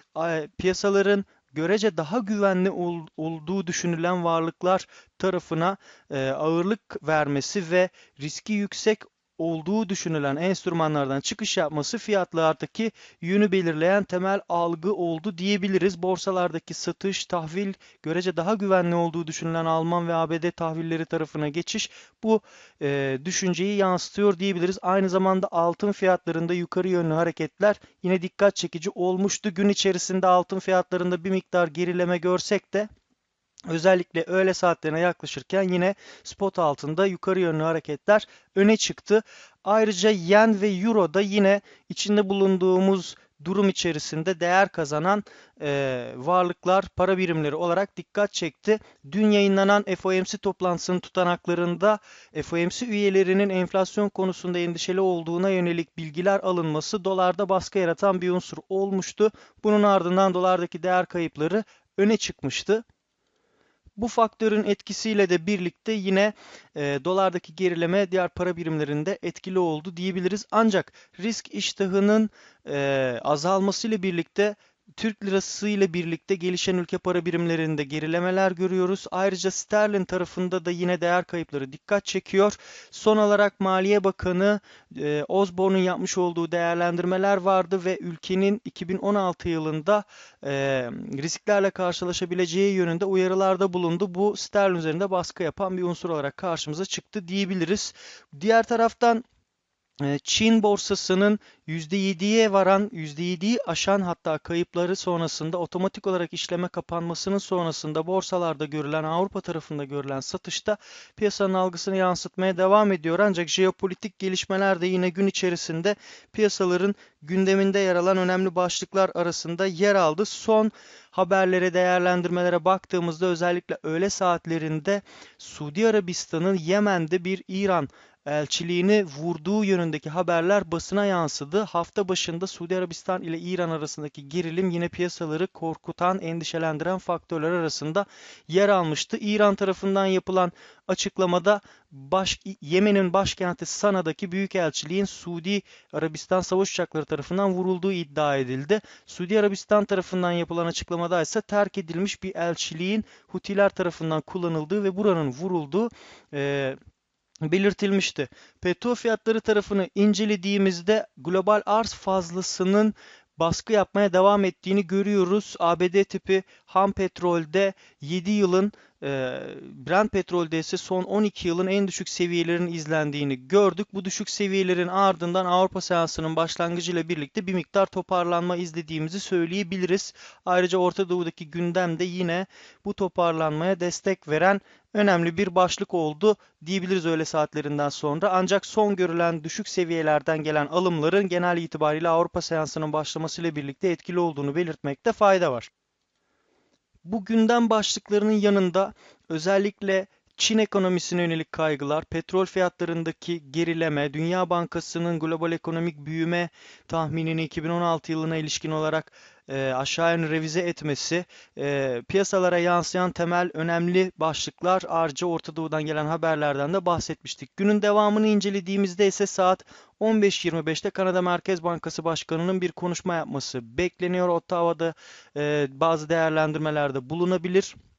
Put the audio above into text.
piyasaların görece daha güvenli ol, olduğu düşünülen varlıklar tarafına e, ağırlık vermesi ve riski yüksek olduğu düşünülen enstrümanlardan çıkış yapması fiyatlardaki yönü belirleyen temel algı oldu diyebiliriz. Borsalardaki satış, tahvil görece daha güvenli olduğu düşünülen Alman ve ABD tahvilleri tarafına geçiş bu e, düşünceyi yansıtıyor diyebiliriz. Aynı zamanda altın fiyatlarında yukarı yönlü hareketler yine dikkat çekici olmuştu. Gün içerisinde altın fiyatlarında bir miktar gerileme görsek de Özellikle öğle saatlerine yaklaşırken yine spot altında yukarı yönlü hareketler öne çıktı. Ayrıca yen ve euro da yine içinde bulunduğumuz durum içerisinde değer kazanan e, varlıklar, para birimleri olarak dikkat çekti. Dün yayınlanan FOMC toplantısının tutanaklarında FOMC üyelerinin enflasyon konusunda endişeli olduğuna yönelik bilgiler alınması dolarda baskı yaratan bir unsur olmuştu. Bunun ardından dolardaki değer kayıpları öne çıkmıştı. Bu faktörün etkisiyle de birlikte yine e, dolardaki gerileme diğer para birimlerinde etkili oldu diyebiliriz. Ancak risk iştahının e, azalmasıyla birlikte Türk lirası ile birlikte gelişen ülke para birimlerinde gerilemeler görüyoruz. Ayrıca sterlin tarafında da yine değer kayıpları dikkat çekiyor. Son olarak Maliye Bakanı e, Osborne'un yapmış olduğu değerlendirmeler vardı ve ülkenin 2016 yılında e, risklerle karşılaşabileceği yönünde uyarılarda bulundu. Bu sterlin üzerinde baskı yapan bir unsur olarak karşımıza çıktı diyebiliriz. Diğer taraftan Çin borsasının %7'ye varan, %7'yi aşan hatta kayıpları sonrasında otomatik olarak işleme kapanmasının sonrasında borsalarda görülen, Avrupa tarafında görülen satışta piyasanın algısını yansıtmaya devam ediyor. Ancak jeopolitik gelişmeler de yine gün içerisinde piyasaların gündeminde yer alan önemli başlıklar arasında yer aldı. Son haberlere, değerlendirmelere baktığımızda özellikle öğle saatlerinde Suudi Arabistan'ın Yemen'de bir İran elçiliğini vurduğu yönündeki haberler basına yansıdı. Hafta başında Suudi Arabistan ile İran arasındaki gerilim yine piyasaları korkutan, endişelendiren faktörler arasında yer almıştı. İran tarafından yapılan açıklamada baş, Yemen'in başkenti Sana'daki büyükelçiliğin Suudi Arabistan savaş uçakları tarafından vurulduğu iddia edildi. Suudi Arabistan tarafından yapılan açıklamada ise terk edilmiş bir elçiliğin Hutiler tarafından kullanıldığı ve buranın vurulduğu e, belirtilmişti. Petrol fiyatları tarafını incelediğimizde global arz fazlasının baskı yapmaya devam ettiğini görüyoruz. ABD tipi ham petrolde 7 yılın Brent petrolde ise son 12 yılın en düşük seviyelerinin izlendiğini gördük. Bu düşük seviyelerin ardından Avrupa seansının başlangıcıyla birlikte bir miktar toparlanma izlediğimizi söyleyebiliriz. Ayrıca Orta Doğu'daki gündemde yine bu toparlanmaya destek veren önemli bir başlık oldu diyebiliriz öğle saatlerinden sonra. Ancak son görülen düşük seviyelerden gelen alımların genel itibariyle Avrupa seansının başlamasıyla birlikte etkili olduğunu belirtmekte fayda var. Bu gündem başlıklarının yanında özellikle Çin ekonomisine yönelik kaygılar, petrol fiyatlarındaki gerileme, Dünya Bankası'nın global ekonomik büyüme tahminini 2016 yılına ilişkin olarak e, aşağı yönlü revize etmesi, e, piyasalara yansıyan temel önemli başlıklar ayrıca Orta Doğu'dan gelen haberlerden de bahsetmiştik. Günün devamını incelediğimizde ise saat 15.25'te Kanada Merkez Bankası Başkanı'nın bir konuşma yapması bekleniyor. Ottawa'da e, bazı değerlendirmelerde bulunabilir.